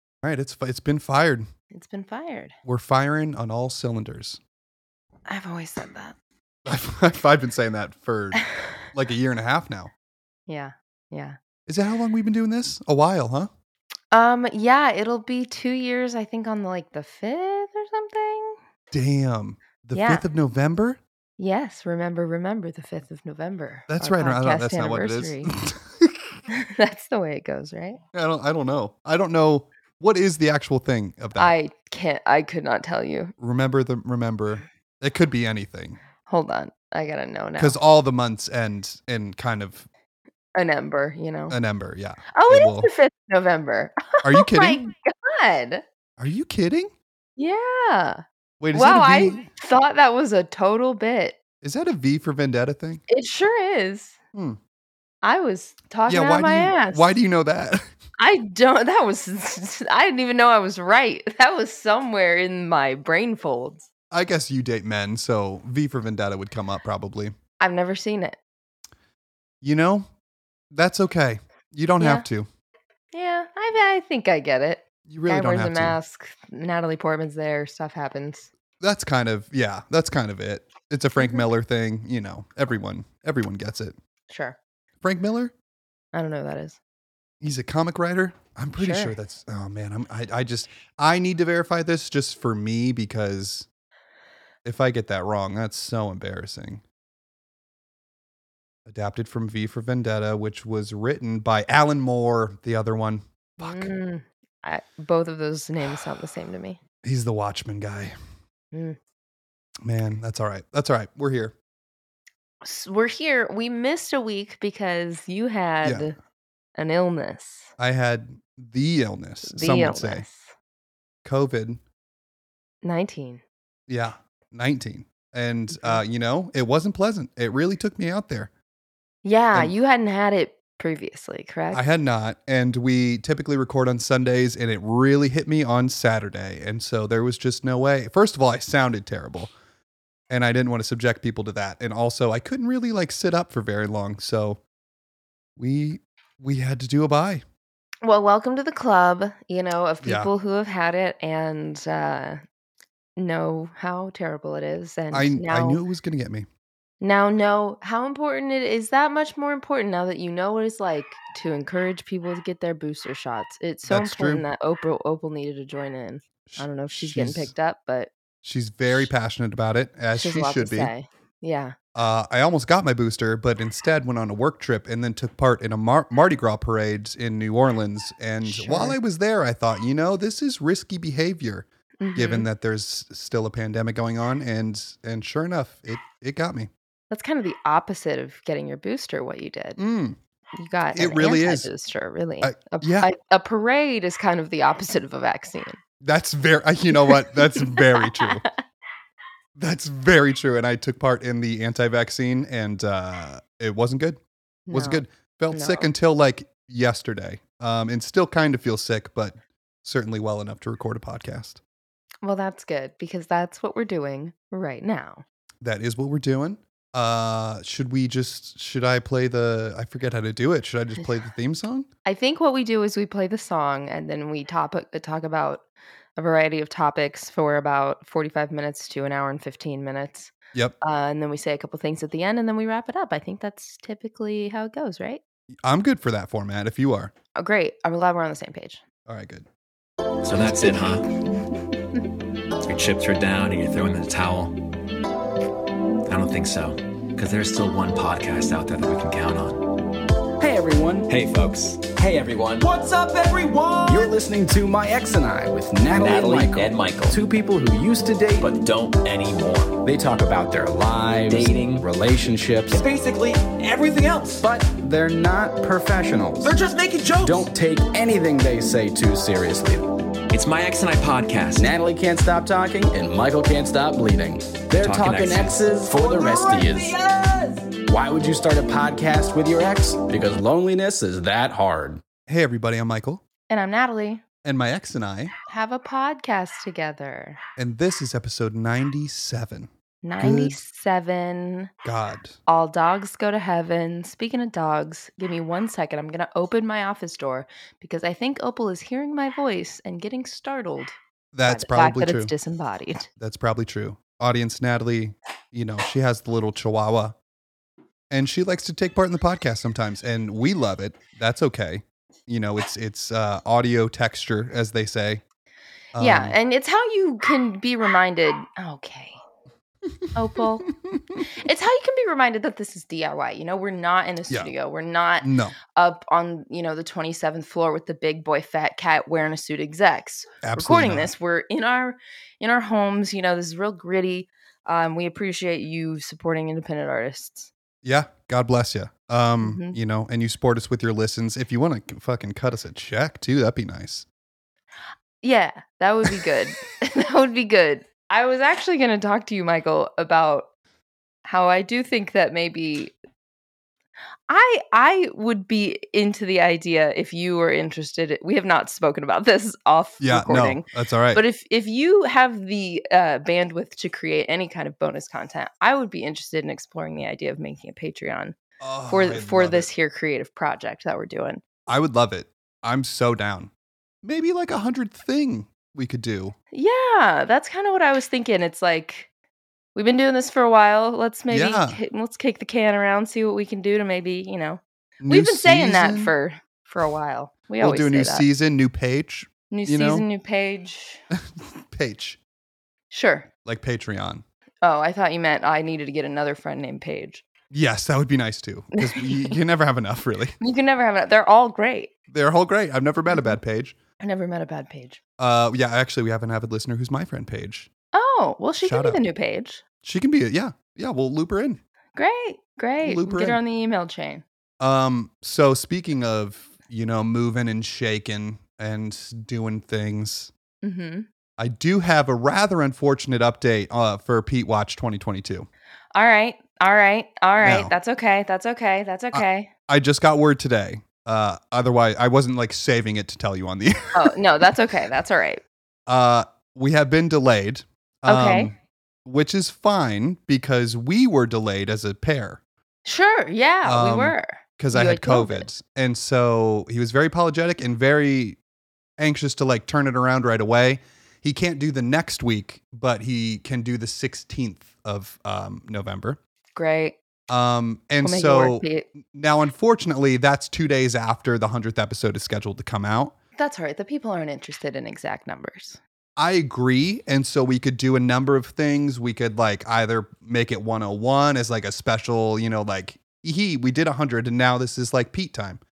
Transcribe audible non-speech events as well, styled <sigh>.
All right, it's fi- it's been fired. It's been fired. We're firing on all cylinders. <laughs> I've always said that. <laughs> I've, I've been saying that for like a year and a half now. yeah. Yeah. Is that how long we've been doing this? A while, huh? Um yeah, it'll be 2 years I think on like the 5th or something. Damn. The Yeah. 5th of November? Yes, remember remember the 5th of November. That's our right around. I don't, podcast that's not what it is. anniversary. <laughs> that's the way it goes, right? <laughs> I don't I don't know. I don't know what is the actual thing of that. I can't I could not tell you. remember the remember. It could be anything Hold on. I got to know now. because all the months end in kind of An ember, you know. an ember. Yeah. <laughs> oh, it it is will- the 5th of November. <laughs> Are you Oh kidding? my god. Are you kidding? Yeah. Wait, is Wow, that a V? I thought that was a total bit. Is that a V for Vendetta thing? It sure is. Hmm. I was talking yeah. out Why of my do you ass. Why do you know that? <laughs> I don't. That was. <laughs> I didn't even know I was right. <laughs> That was somewhere in my brain folds. I guess you date men, so V for Vendetta would come up probably. I've never seen it. You know, that's okay. You don't Yeah. have to. Yeah, I, I think I get it. You really Guy don't wears have a to. mask. Natalie Portman's there. Stuff happens. That's kind of yeah. That's kind of it. It's a Mm-hmm. Frank Miller thing. You know, everyone everyone gets it. Sure. Frank Miller. I don't know who that is. He's a comic writer. I'm pretty sure, Sure. that's. Oh man, I'm. I, I just I need to verify this just for me because if I get that wrong, that's so embarrassing. Adapted from V for Vendetta, which was written by Alan Moore, the other one. Fuck. Mm, I, both of those names sound the same to me. He's the Watchman guy. Mm. Man, that's all right. That's all right. We're here. S- We're here. We missed a week because you had an illness. I had the illness, The some illness. would say. COVID, Nineteen. yeah, 19. Mm-hmm. And, uh, you know, it wasn't pleasant. It really took me out there. Yeah, And- you hadn't had it previously, correct? I had not. And we typically record on Sundays, and it really hit me on Saturday. And so there was just no way. First of all, I sounded terrible. And I didn't want to subject people to that. And also, I couldn't really like sit up for very long. So we we had to do a buy. Well, welcome to the club, you know, of Yeah. people who have had it and uh, know how terrible it is, and I now I knew it was going to get me. now know how important it is. That much more important now that you know what it's like to encourage people to get their booster shots. It's so That's true. important that Oprah Opal needed to join in. I don't know if she's, getting picked up, but She's very passionate about it, as she has she a lot should to be. say. Yeah. Uh, I almost got my booster, but instead went on a work trip and then took part in a Mar- Mardi Gras parade in New Orleans. And Sure. while I was there, I thought, you know, this is risky behavior, Mhm. given that there's still a pandemic going on. And and sure enough, it it got me. that's kind of the opposite of getting your booster. What you did. Mm, You got It an really is. anti-booster, really. I- a, yeah. a, a parade is kind of the opposite of a vaccine. that's very. <laughs> You know what? That's <laughs> very true. That's very true. And I took part in the anti-vaccine, and uh, it wasn't good. was No. good. Felt sick No. until like yesterday, um, and still kind of feel sick, but certainly well enough to record a podcast. Well, that's good because that's what we're doing right now. That is what we're doing. Uh, should we just? Should I play the? I forget how to do it. Should I just play the theme song? I think what we do is we play the song and then we top, uh, talk about a variety of topics for about 45 minutes to an hour and 15 minutes. Yep, Uh, and then we say a couple things at the end and then we wrap it up. I think that's typically how it goes, right? I'm good for that format. If you are, Oh, great. I'm glad we're on the same page. all right, good. So that's it, huh? Your chips are down and you're throwing in the towel? I don't think so, because there's still one podcast out there that we can count on. Hey everyone. Hey, folks, Hey everyone. What's up, everyone? You're listening to My Ex and I with Natalie, Natalie and Michael. and Michael. Two people who used to date, but but don't anymore. they talk about their lives, Dating. relationships, basically everything else. but they're not professionals. They're just making jokes. Don't take anything they say too seriously. It's my ex and I podcast. Natalie can't stop talking, and Michael can't stop bleeding. They're Talking talking, exes. exes for the rest of yous. Yes. Why would you start a podcast with your ex? Because loneliness is that hard. Hey everybody, I'm Michael, And I'm Natalie. and my ex and I, Have a podcast together. and this is episode 97. 97. God. All dogs go to heaven. Speaking of dogs, give me one second. I'm going to open my office door because I think Opal is hearing my voice and getting startled. by That's the probably fact that true. It's disembodied. That's probably true. Audience Natalie, you know, she has the little chihuahua and she likes to take part in the podcast sometimes and we love it. That's okay. You know, it's it's uh audio texture as they say. yeah, Um, and it's how you can be reminded. Okay, <laughs> Opal. it's how you can be reminded that this is DIY. You know, we're not in a Yeah. studio. We're not no, up on you know the 27th floor with the big boy fat cat wearing a suit execs absolutely. recording not. this we're in our in our homes you know this is real gritty um we appreciate you supporting independent artists Yeah, God bless you. Um, Mhm. you know, and you support us with your listens. If you want to fucking cut us a check too, that'd be nice. yeah that would be <laughs> good <laughs> that would be good i was actually going to talk to you michael about how i do think that maybe i i would be into the idea if you were interested we have not spoken about this off Yeah, recording no, that's all right. But if if you have the uh, bandwidth to create any kind of bonus content, I would be interested in exploring the idea of making a Patreon Oh, for I'd for love this it. here creative project that we're doing. I would love it. I'm so down. Maybe like a hundred thing we could do. Yeah, that's kind of what I was thinking. It's like we've been doing this for a while. Let's maybe Yeah. ki- let's kick the can around, see what we can do to maybe you know New we've been saying that season. for for a while. We we'll always do a new say that. season, new page, <laughs> new you season, know? new page. page Sure. like Patreon. Oh, I thought you meant I needed to get another friend named Paige. Yes, that would be nice too. <laughs> Because you can never have enough, really. You can never have it. They're all great. They're all great. I've never Mm-hmm. met a bad page. I never met a bad page. Uh, yeah, actually, we have an avid listener who's my friend, Paige. Oh, well, she can Shout be out. the new page. She can be a yeah, yeah. We'll loop her in. Great, great. Loop her Get her in. on the email chain. Um, so speaking of you know moving and shaking and doing things, Mm-hmm. I do have a rather unfortunate update uh, for Pete Watch 2022. All right, all right, all right. No. That's okay. That's okay. That's <laughs> okay. I just got word today. Uh, otherwise, I wasn't like saving it to tell you on the <laughs> oh no, that's okay. That's all right. Uh, we have been delayed. um, Okay. Which is fine because we were delayed as a pair Sure. Yeah, Um, we were. because I You had had COVID. COVID. And so he was very apologetic and very anxious to like turn it around right away. He can't do the next week, but he can do the 16th of um, November. Great. Um, and We'll make it so work, Pete. now, unfortunately, that's two days after the 100th episode is scheduled to come out. That's all right. The people aren't interested in exact numbers. I agree. And so we could do a number of things. We could like either make it 101 as like a special, you know, like he we did 100 and now this is like Pete time.